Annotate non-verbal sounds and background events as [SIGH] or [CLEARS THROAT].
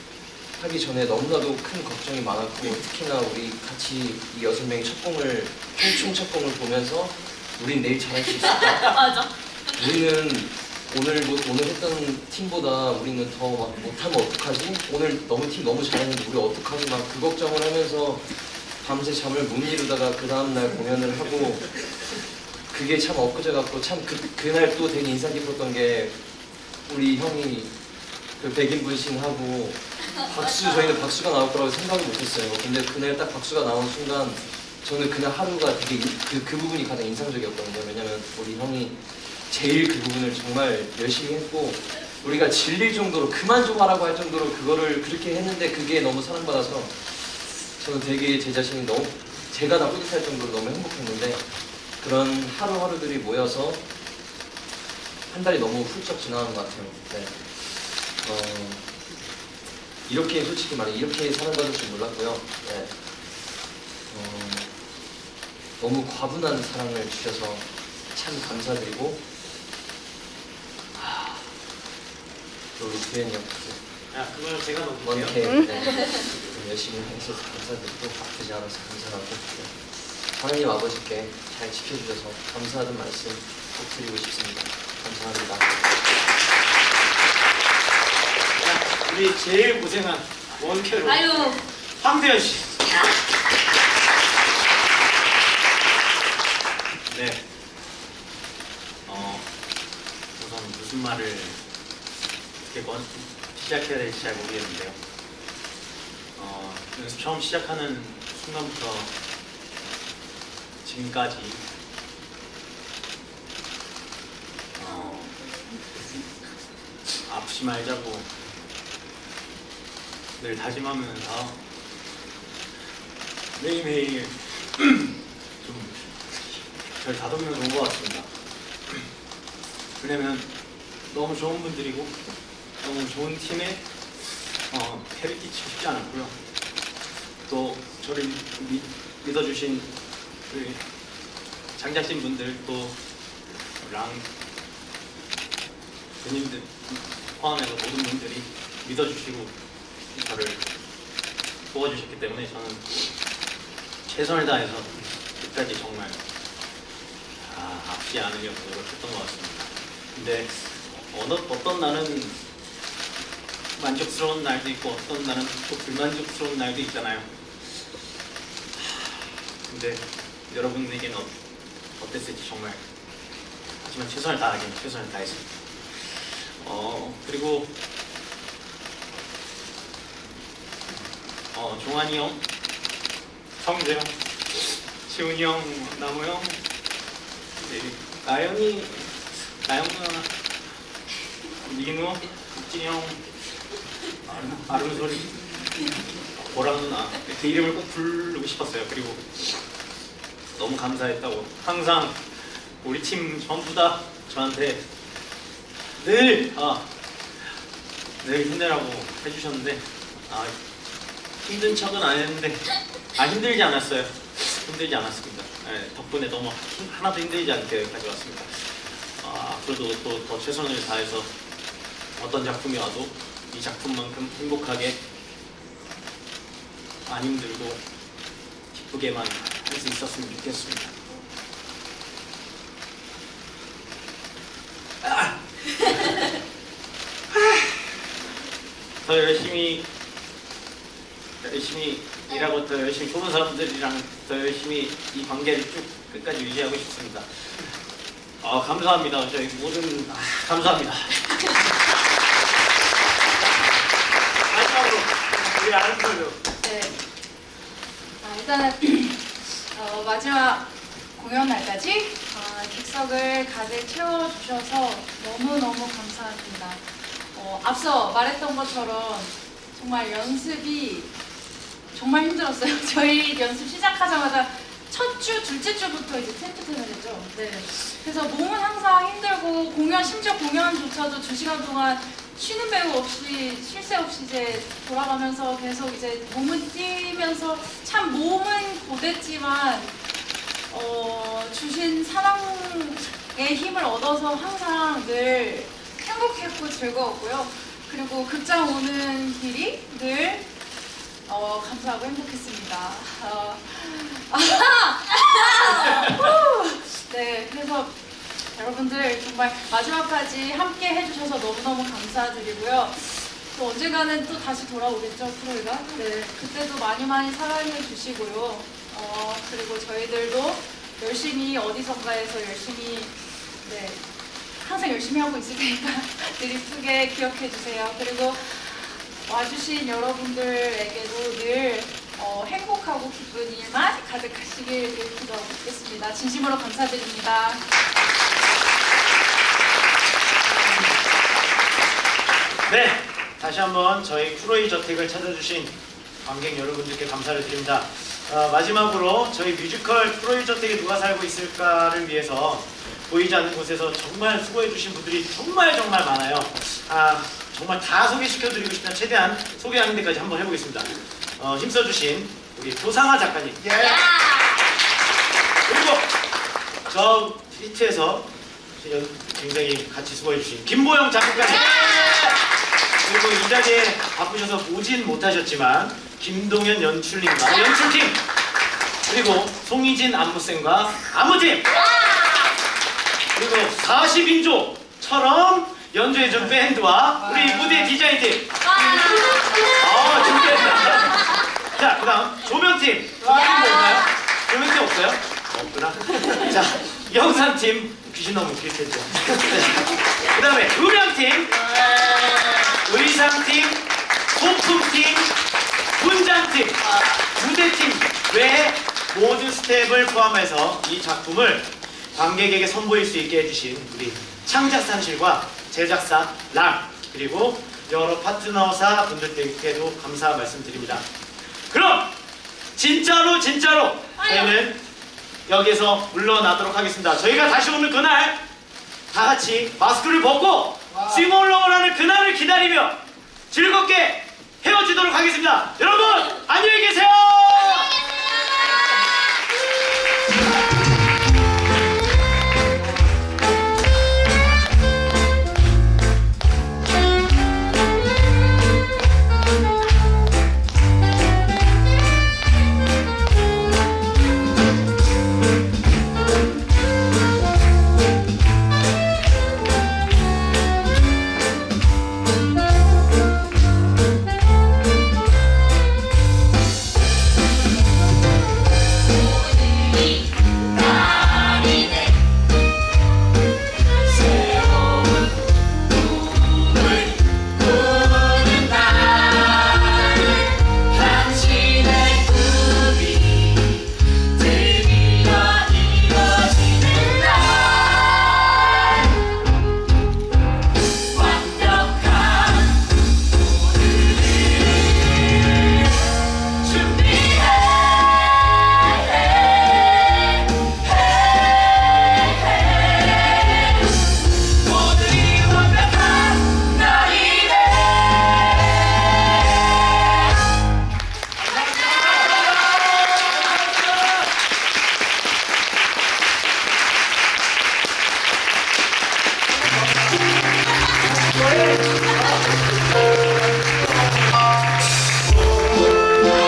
하기 전에 너무나도 큰 걱정이 많았고 특히나 우리 같이 이 여섯 명이 첫 공을 총총 첫 공을 보면서 우린 내일 잘할 수 있을까? [LAUGHS] 맞아. 우리는 오늘 뭐- 오늘 했던 팀보다 우리는 더 막 못하면 어떡하지? 오늘 너무 팀 너무 잘했는데 우리 어떡하지? 막 그 걱정을 하면서 밤새 잠을 못 이루다가 그 다음 날 공연을 하고 그게 참 엊그제 같고 참 그, 그날 또 되게 인상 깊었던 게 우리 형이 그 백인 분신 하고 박수 저희는 박수가 나올 거라고 생각을 못했어요. 근데 그날 딱 박수가 나온 순간 저는 그날 하루가 되게 이- 그, 그 부분이 가장 인상적이었거든요. 왜냐면 우리 형이 제일 그 부분을 정말 열심히 했고 우리가 질릴 정도로 그만 좀 하라고 할 정도로 그거를 그렇게 했는데 그게 너무 사랑받아서 저는 되게 제 자신이 너무 제가 다 뿌듯할 정도로 너무 행복했는데 그런 하루하루들이 모여서 한 달이 너무 훌쩍 지나간 것 같아요. 네. 어, 이렇게 솔직히 말해 이렇게 사랑받을 줄 몰랐고요. 네. 어, 너무 과분한 사랑을 주셔서 참 감사드리고 아, 또 우리 두현이 형 야, 그걸 제가 넣을게요. 원태 네. [LAUGHS] 열심히 해주셔서 감사드리고 아프지 않아서 감사하고 네. 하나님 아버지께 잘 지켜주셔서 감사하는 말씀 꼭 드리고 싶습니다. 감사합니다. 자, 우리 제일 고생한 원캐로 아유. 황대현 씨. 네. 어, 우선 무슨 말을 어떻게 건 시작해야 될지 잘 모르겠는데요. 어, 연습 처음 시작하는 순간부터 지금까지 어, 아프지 말자고 늘 다짐하면서 매일매일 좀절 다독면서 온 것 같습니다. [CLEARS THROAT] 왜냐면 너무 좋은 분들이고 너무 좋은 팀에 어, 패를 끼치고 싶지 않았고요. 또 저를 믿, 믿어주신 우리 장작진 분들 또랑 교님들 포함해서 모든 분들이 믿어주시고 저를 도와주셨기 때문에 저는 최선을 다해서 끝까지 정말 아, 아프지 않으려고 노력했던 것 같습니다. 근데 어느, 어떤 날은 만족스러운 날도 있고 어떤 날은 또 불만족스러운 날도 있잖아요. 하, 근데 여러분에게는 어, 어땠을지 정말 하지만 최선을 다하긴 최선을 다했습니다. 어 그리고 어 종환이 형, 성재 형, 지훈이 형, 나무 형, 네, 나영이, 나영 누나, 민우, 국진이 형, 아름, 아름 소리, 보람 누나 그 이름을 꼭 부르고 싶었어요. 그리고 너무 감사했다고 항상 우리 팀 전부 다 저한테 늘, 아, 늘 힘내라고 해주셨는데, 아, 힘든 척은 안 했는데, 아, 힘들지 않았어요. 힘들지 않았습니다. 예, 덕분에 너무 힘- 하나도 힘들지 않게 여기까지 왔습니다. 아, 앞으로도 또 더 최선을 다해서 어떤 작품이 와도 이 작품만큼 행복하게 안 힘들고 기쁘게만 할 수 있었으면 좋겠습니다. 더 열심히 열심히 일하고 더 열심히 좋은 사람들이랑 더 열심히 이 관계를 쭉 끝까지 유지하고 싶습니다. 아 감사합니다. 저희 모든 아, 감사합니다. [LAUGHS] 마지막으로 우리 아름다로 네. 아, 일단은 어, 마지막 공연 날까지 아, 객석을 가득 채워주셔서 너무너무 감사합니다. 어, 앞서 말했던 것처럼 정말 연습이 정말 힘들었어요. [LAUGHS] 저희 연습 시작하자마자 첫 주, 둘째 주부터 이제 텐트 텐을 했죠. 네. 그래서 몸은 항상 힘들고 공연, 심지어 공연조차도 두 시간 동안 쉬는 배우 없이 쉴 새 없이 이제 돌아가면서 계속 이제 몸은 뛰면서 참 몸은 고됐지만 어, 주신 사랑의 힘을 얻어서 항상 늘 행복했고 즐거웠고요. 그리고 극장 오는 길이 늘 어, 감사하고 행복했습니다. 어, 후! [LAUGHS] 네, 그래서 여러분들 정말 마지막까지 함께 해주셔서 너무너무 감사드리고요. 또 언젠가는 또 다시 돌아오겠죠, 프로이가? 네, 그때도 많이 많이 사랑해 주시고요. 어, 그리고 저희들도 열심히 어디선가에서 열심히, 네, 항상 열심히 하고 있을 테니까 [LAUGHS] 늘 이쁘게 기억해 주세요. 그리고 와주신 여러분들에게도 늘 어, 행복하고 기쁜 일만 가득하시길 기도하겠습니다. 진심으로 감사드립니다. 네, 다시 한번 저희 프로이 저택을 찾아주신 관객 여러분들께 감사를 드립니다. 어, 마지막으로 저희 뮤지컬 프로이 저택에 누가 살고 있을까를 위해서 보이지 않는 곳에서 정말 수고해주신 분들이 정말 정말 많아요. 아, 정말 다 소개시켜드리고 싶지만 최대한 소개 하는 데까지 한번 해보겠습니다. 어, 힘써주신 우리 조상아 작가님. 예. 그리고 저 히트에서 굉장히 같이 수고해주신 김보영 작가님. 그리고 이 자리에 바쁘셔서 오진 못하셨지만 김동현 연출님과 연출팀 그리고 송희진 안무쌤과 안무팀 그리고 40인조처럼 연주해준 밴드와 우리 무대 디자인팀. 아 준비했다. 자 그다음 조명팀. 조명팀 뭔가요? 조명팀 없어요? 없구나. 자 영상팀 귀신 너무 비슷했죠 그 다음에 음향팀. 의상팀, 소품팀, 분장팀, 무대팀 외 모든 스텝을 포함해서 이 작품을 관객에게 선보일 수 있게 해주신 우리 창작산실과 제작사 랑 그리고 여러 파트너사 분들께도 감사 말씀드립니다. 그럼 진짜로 진짜로 저희는 여기서 물러나도록 하겠습니다. 저희가 다시 오는 그날 다 같이 마스크를 벗고 시몰롱을 하는 그날을 기다리며 즐겁게 헤어지도록 하겠습니다. 여러분 안녕히 계세요.